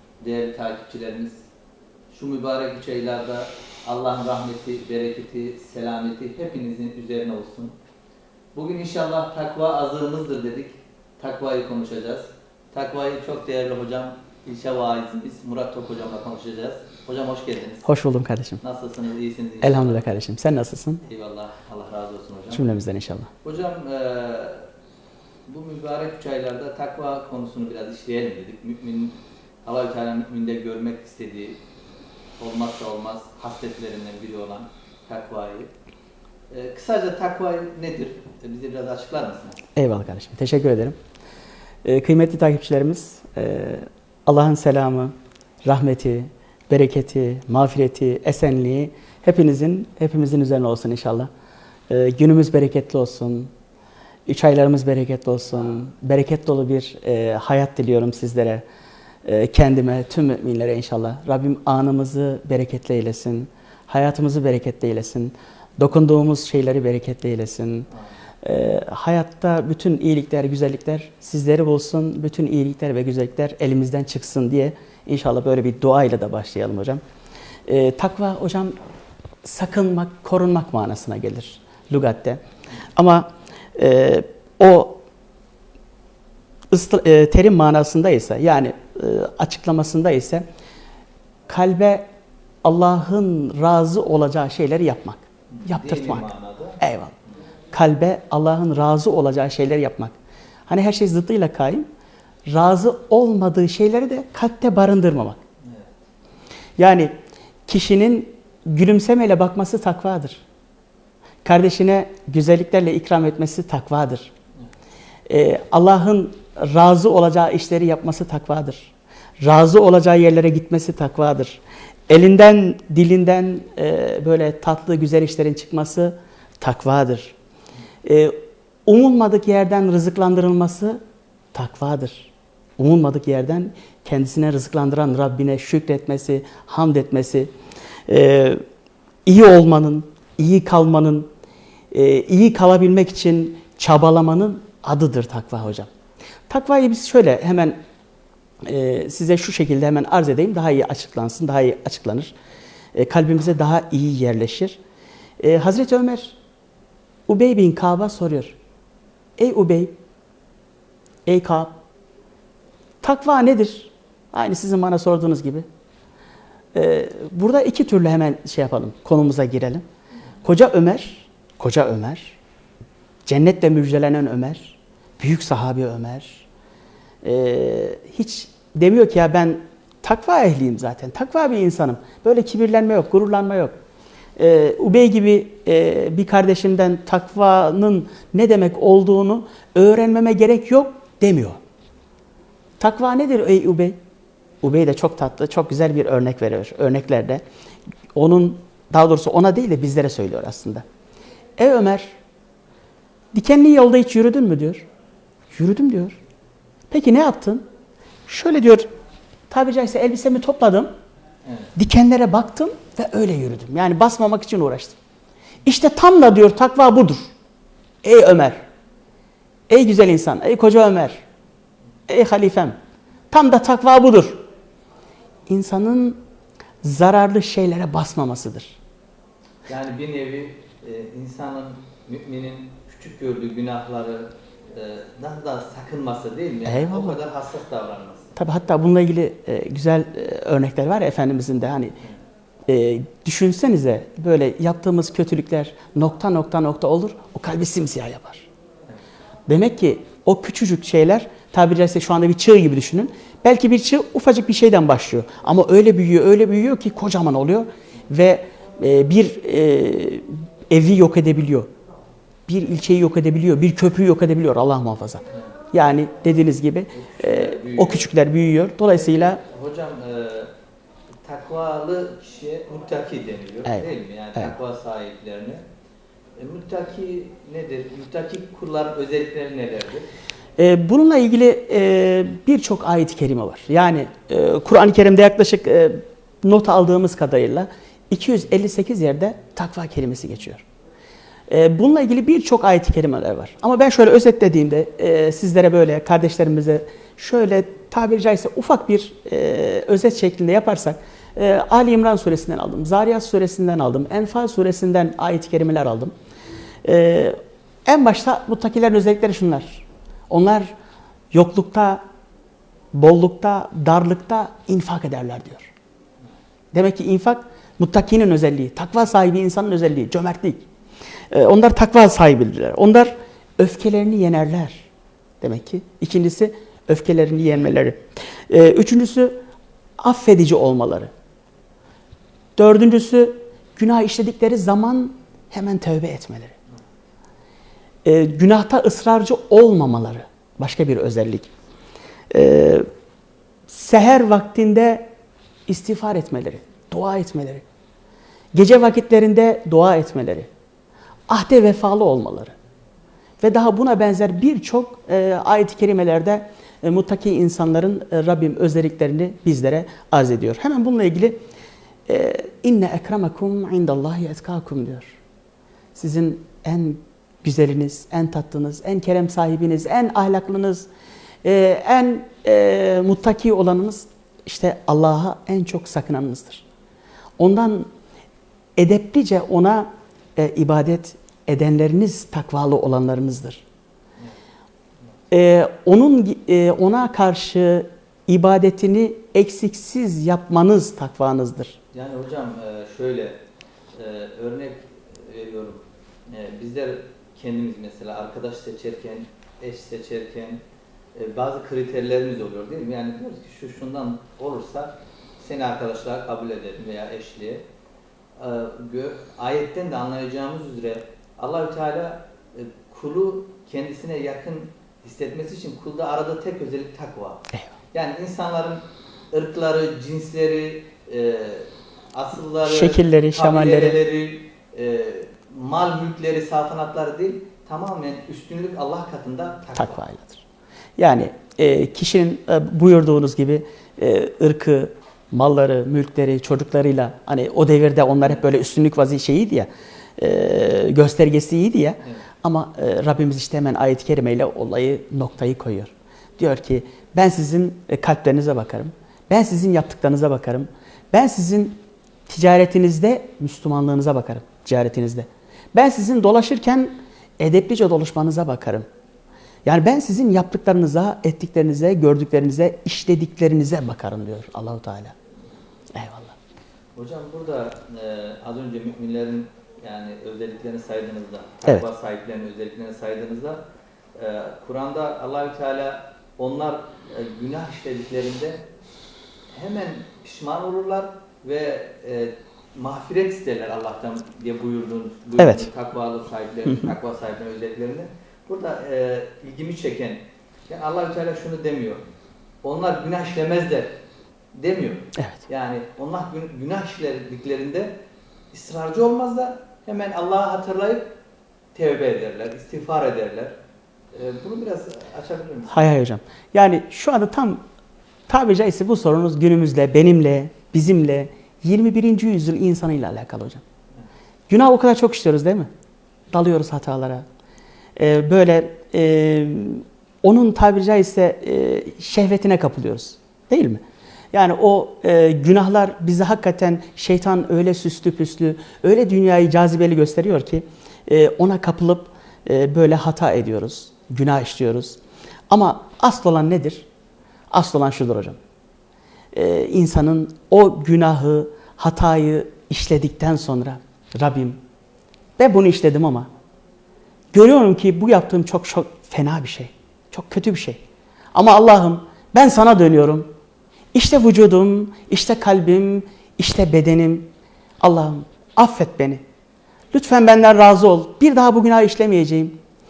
değerli takipçilerimiz, şu mübarek üç aylarda Allah'ın rahmeti, bereketi, selameti hepinizin üzerine olsun. Bugün inşallah takva azığımızdır dedik. Takvayı konuşacağız. Takvayı çok değerli hocam, ilçe vaizimiz Murat Tok hocamla konuşacağız. Hocam hoş geldiniz. Hoş buldum kardeşim. Nasılsınız, iyisiniz inşallah. Elhamdülillah kardeşim. Sen nasılsın? Eyvallah, Allah razı olsun hocam. Cümlemizden inşallah. Hocam eee, bu mübarek üç aylarda takva konusunu biraz işleyelim dedik. Mümin, Allah-u Teala müminde görmek istediği olmazsa olmaz hasletlerinden biri olan takvayı. Eee, kısaca takva nedir? E, Bize biraz açıklar mısınız? Eyvallah kardeşim. Teşekkür ederim. Ee, kıymetli takipçilerimiz, e, Allah'ın selamı, rahmeti, bereketi, mağfireti, esenliği hepinizin, hepimizin üzerine olsun inşallah. Ee, günümüz bereketli olsun. Üç aylarımız bereketli olsun. Bereket dolu bir e, hayat diliyorum sizlere. E, kendime, tüm müminlere inşallah. Rabbim anımızı bereketli eylesin. Hayatımızı bereketli eylesin. Dokunduğumuz şeyleri bereketli eylesin. E, hayatta bütün iyilikler, güzellikler sizleri bulsun. Bütün iyilikler ve güzellikler elimizden çıksın diye inşallah böyle bir duayla da başlayalım hocam. E, takva hocam sakınmak, korunmak manasına gelir lügatte. Ama e, o e, terim manasında ise yani e, açıklamasında ise kalbe Allah'ın razı olacağı şeyleri yapmak, yaptırtmak. Eyvallah. Kalbe Allah'ın razı olacağı şeyleri yapmak. Hani her şey zıttıyla kaim. Razı olmadığı şeyleri de kalpte barındırmamak. Evet. Yani kişinin gülümsemeyle bakması takvadır. Kardeşine güzelliklerle ikram etmesi takvadır. Ee, Allah'ın razı olacağı işleri yapması takvadır. Razı olacağı yerlere gitmesi takvadır. Elinden, dilinden e, böyle tatlı, güzel işlerin çıkması takvadır. Ee, umulmadık yerden rızıklandırılması takvadır. Umulmadık yerden kendisine rızıklandıran Rabbine şükretmesi, hamd etmesi, e, iyi olmanın, iyi kalmanın, e, iyi kalabilmek için çabalamanın adıdır takva hocam. Takvayı biz şöyle hemen e, size şu şekilde hemen arz edeyim. Daha iyi açıklansın, daha iyi açıklanır. E, kalbimize daha iyi yerleşir. E, Hazreti Ömer Ubey bin Ka'ba soruyor. Ey Ubey, ey Ka'b, takva nedir? Aynı sizin bana sorduğunuz gibi. Ee, burada iki türlü hemen şey yapalım, konumuza girelim. Koca Ömer, koca Ömer, cennetle müjdelenen Ömer, büyük sahabi Ömer, ee, hiç demiyor ki ya ben takva ehliyim zaten, takva bir insanım. Böyle kibirlenme yok, gururlanma yok. Ee, Ubey gibi e, bir kardeşimden takvanın ne demek olduğunu öğrenmeme gerek yok demiyor. Takva nedir ey Ubey? Ubey de çok tatlı, çok güzel bir örnek veriyor. Örneklerde onun daha doğrusu ona değil de bizlere söylüyor aslında. Ey Ömer, dikenli yolda hiç yürüdün mü diyor. Yürüdüm diyor. Peki ne yaptın? Şöyle diyor, tabiri caizse elbisemi topladım, Evet. dikenlere baktım ve öyle yürüdüm. Yani basmamak için uğraştım. İşte tam da diyor takva budur. Ey Ömer, ey güzel insan, ey koca Ömer, ey halifem, tam da takva budur. İnsanın zararlı şeylere basmamasıdır. Yani bir nevi e, insanın, müminin küçük gördüğü günahları e, daha da sakınması değil mi? Yani Eyvallah. O kadar hassas davranması. Tabi hatta bununla ilgili e, güzel e, örnekler var ya Efendimizin de hani e, düşünsenize böyle yaptığımız kötülükler nokta nokta nokta olur o kalbi simsiyah yapar. Demek ki o küçücük şeyler tabiri caizse şu anda bir çığ gibi düşünün. Belki bir çığ ufacık bir şeyden başlıyor. Ama öyle büyüyor, öyle büyüyor ki kocaman oluyor ve e, bir e, evi yok edebiliyor. Bir ilçeyi yok edebiliyor, bir köprüyü yok edebiliyor Allah muhafaza. Yani dediğiniz gibi e, o küçükler büyüyor. Dolayısıyla Hocam e, takvalı kişiye muttaki deniliyor Evet. değil mi? Yani Evet. takva sahiplerine. E, muttaki nedir? Muttaki kulların özellikleri nelerdir? e, bununla ilgili e, birçok ayet-i kerime var. Yani e, Kur'an-ı Kerim'de yaklaşık e, not aldığımız kadarıyla 258 yerde takva kelimesi geçiyor. E, bununla ilgili birçok ayet-i kerimeler var. Ama ben şöyle özetlediğimde e, sizlere böyle kardeşlerimize şöyle tabiri caizse ufak bir e, özet şeklinde yaparsak e, Ali İmran suresinden aldım, Zariyat suresinden aldım, Enfal suresinden ayet-i kerimeler aldım. En başta muttakilerin özellikleri şunlar. Onlar yoklukta, bollukta, darlıkta infak ederler diyor. Demek ki infak muttakinin özelliği, takva sahibi insanın özelliği, cömertlik. Ee, onlar takva sahibidirler. Onlar öfkelerini yenerler. Demek ki. İkincisi öfkelerini yenmeleri. Ee, üçüncüsü affedici olmaları. Dördüncüsü günah işledikleri zaman hemen tövbe etmeleri. Ee, günahta ısrarcı olmamaları. Başka bir özellik. Ee, seher vaktinde istiğfar etmeleri, dua etmeleri, gece vakitlerinde dua etmeleri, ahde vefalı olmaları ve daha buna benzer birçok e, ayet-i kerimelerde e, muttaki insanların e, Rabbim özelliklerini bizlere arz ediyor. Hemen bununla ilgili e, inne ekremakum indallahi etkakum diyor. Sizin en güzeliniz, en tatlınız, en kerem sahibiniz, en ahlaklınız, e, en e, muttaki olanınız işte Allah'a en çok sakınanınızdır. Ondan edeplice ona e, ibadet edenleriniz takvalı olanlarınızdır. E, onun e, ona karşı ibadetini eksiksiz yapmanız takvanızdır. Yani hocam e, şöyle e, örnek veriyorum. E, Bizler kendimiz mesela arkadaş seçerken, eş seçerken bazı kriterlerimiz oluyor değil mi? Yani diyoruz ki şu şundan olursa seni arkadaşlar kabul ederim veya eşliğe. E, Ayetten de anlayacağımız üzere Allahü Teala e, kulu kendisine yakın hissetmesi için kulda aradığı tek özellik takva. Yani insanların ırkları, cinsleri, e, asılları, Şekilleri, şemalleri. e, mal mülkleri, saltanatları değil, tamamen üstünlük Allah katında takva. takvayladır. Yani e, kişinin e, buyurduğunuz gibi e, ırkı, malları, mülkleri, çocuklarıyla hani o devirde onlar hep böyle üstünlük vazi şeyiydi ya, e, göstergesiydi ya. Evet. Ama e, Rabbimiz işte hemen ayet-i kerimeyle olayı noktayı koyuyor. Diyor ki ben sizin e, kalplerinize bakarım. Ben sizin yaptıklarınıza bakarım. Ben sizin ticaretinizde Müslümanlığınıza bakarım. Ticaretinizde. Ben sizin dolaşırken edeplice dolaşmanıza bakarım. Yani ben sizin yaptıklarınıza, ettiklerinize, gördüklerinize, işlediklerinize bakarım diyor Allahu Teala. Eyvallah. Hocam burada e, az önce müminlerin yani özelliklerini saydığınızda, Evet. takva sahiplerinin özelliklerini saydığınızda e, Kur'an'da Allahü Teala onlar e, günah işlediklerinde hemen pişman olurlar ve e, mağfiret isterler Allah'tan diye buyurduğunuz, buyurduğunuz Evet. takvalı sahiplerin, takva sahiplerinin özelliklerini. Burada e, ilgimi çeken, yani Allahü Teala şunu demiyor. Onlar günah işlemezler demiyor. Evet. Yani onlar gün- günah işlediklerinde ısrarcı olmazlar. Hemen Allah'ı hatırlayıp tevbe ederler, istiğfar ederler. Ee, bunu biraz açabilir misiniz? Hay hay hocam. Yani şu anda tam tabiri caizse bu sorunuz günümüzle, benimle, bizimle 21. yüzyıl insanıyla alakalı hocam. Günah o kadar çok işliyoruz değil mi? Dalıyoruz hatalara. Ee, böyle e, onun tabiri caizse e, şehvetine kapılıyoruz. Değil mi? Yani o e, günahlar bizi hakikaten şeytan öyle süslü püslü, öyle dünyayı cazibeli gösteriyor ki e, ona kapılıp e, böyle hata ediyoruz, günah işliyoruz. Ama asıl olan nedir? Asıl olan şudur hocam. E, insanın o günahı, hatayı işledikten sonra Rabbim ben bunu işledim ama görüyorum ki bu yaptığım çok çok fena bir şey. Çok kötü bir şey. Ama Allah'ım ben sana dönüyorum. İşte vücudum, işte kalbim, işte bedenim. Allah'ım affet beni. Lütfen benden razı ol. Bir daha bu günah işlemeyeceğim.